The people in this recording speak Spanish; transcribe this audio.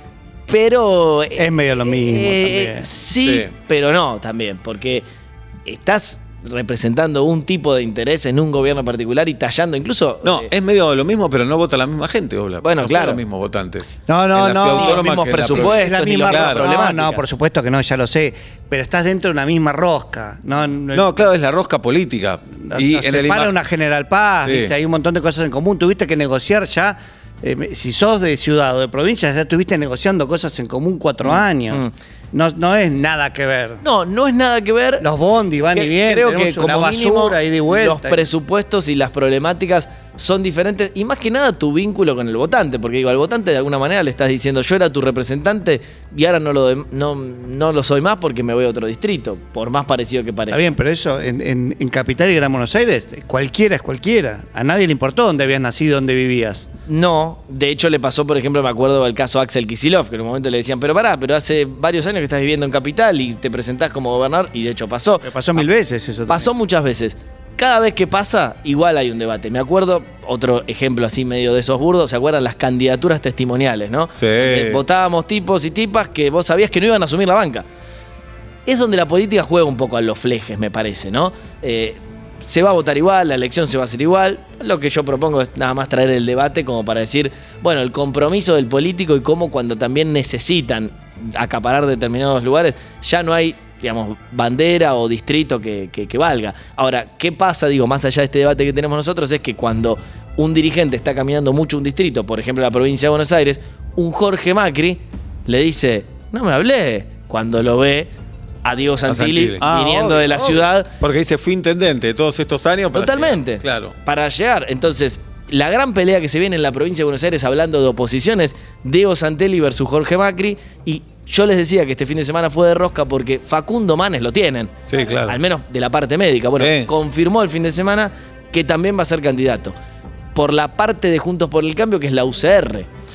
pero. eh, Es medio lo mismo también. sí, Sí. pero no también, porque estás representando un tipo de interés en un gobierno particular y tallando incluso. No, eh, es medio lo mismo, pero no vota la misma gente, Obla. Bueno, no son claro. los mismos votantes. No, no, En la no. ciudad autónoma Los mismos que en la presupuestos. provincia. Es la ni misma lo- rosca. claro. No, problemáticas. no, por supuesto que no, ya lo sé. Pero estás dentro de una misma rosca. No, no, No, claro, es la rosca política. nos- y nos en el separa ima- una General Paz, Sí. ¿viste? hay un montón de cosas en común. Tuviste que negociar ya, eh, si sos de ciudad o de provincia, ya estuviste negociando cosas en común cuatro Mm, años. No, no es nada que ver. no, no es nada que ver. Los bondi van Que y vienen, Creo que tenemos una como mínimo, basura ida y de vuelta. los presupuestos y las problemáticas son diferentes y más que nada tu vínculo con el votante, porque digo, al votante de alguna manera le estás diciendo, yo era tu representante y ahora no lo, de- no, no lo soy más porque me voy a otro distrito, por más parecido que Está parezca. bien, pero eso en, en- en Capital y Gran Buenos Aires, cualquiera es cualquiera. A nadie le importó dónde habías nacido, dónde vivías. No, de hecho le pasó, por ejemplo, me acuerdo del caso Axel Kisilov, que en un momento le decían, pero pará, pero hace varios años que estás viviendo en Capital y te presentás como gobernador y de hecho pasó. Me pasó mil veces eso. Pasó muchas veces. Cada vez que pasa, igual hay un debate. Me acuerdo, otro ejemplo así medio de esos burdos, ¿se acuerdan las candidaturas testimoniales, no? Sí. Donde Votábamos tipos y tipas que vos sabías que no iban a asumir la banca. Es donde la política juega un poco a los flejes, me parece, ¿no? Eh, se va a votar igual, la elección se va a hacer igual. Lo que yo propongo es nada más traer el debate como para decir, bueno, el compromiso del político y cómo cuando también necesitan acaparar determinados lugares, ya no hay, digamos, bandera o distrito que, que- que valga. Ahora, ¿qué pasa, digo, más allá de este debate que tenemos nosotros? Es que cuando un dirigente está caminando mucho un distrito, por ejemplo la provincia de Buenos Aires, un Jorge Macri le dice, no me hablé, cuando lo ve a Diego Santilli, Santilli. Ah, viniendo obvio, de la obvio. ciudad, Porque dice, fui intendente de todos estos años. para Totalmente. llegar". Claro. Para llegar. Entonces, la gran pelea que se viene en la provincia de Buenos Aires hablando de oposiciones, Diego Santelli versus Jorge Macri. Y yo les decía que este fin de semana fue de rosca porque Facundo Manes lo tienen. Sí, claro. Al menos de la parte médica. Bueno, Sí. confirmó el fin de semana que también va a ser candidato. Por la parte de Juntos por el Cambio, que es la UCR.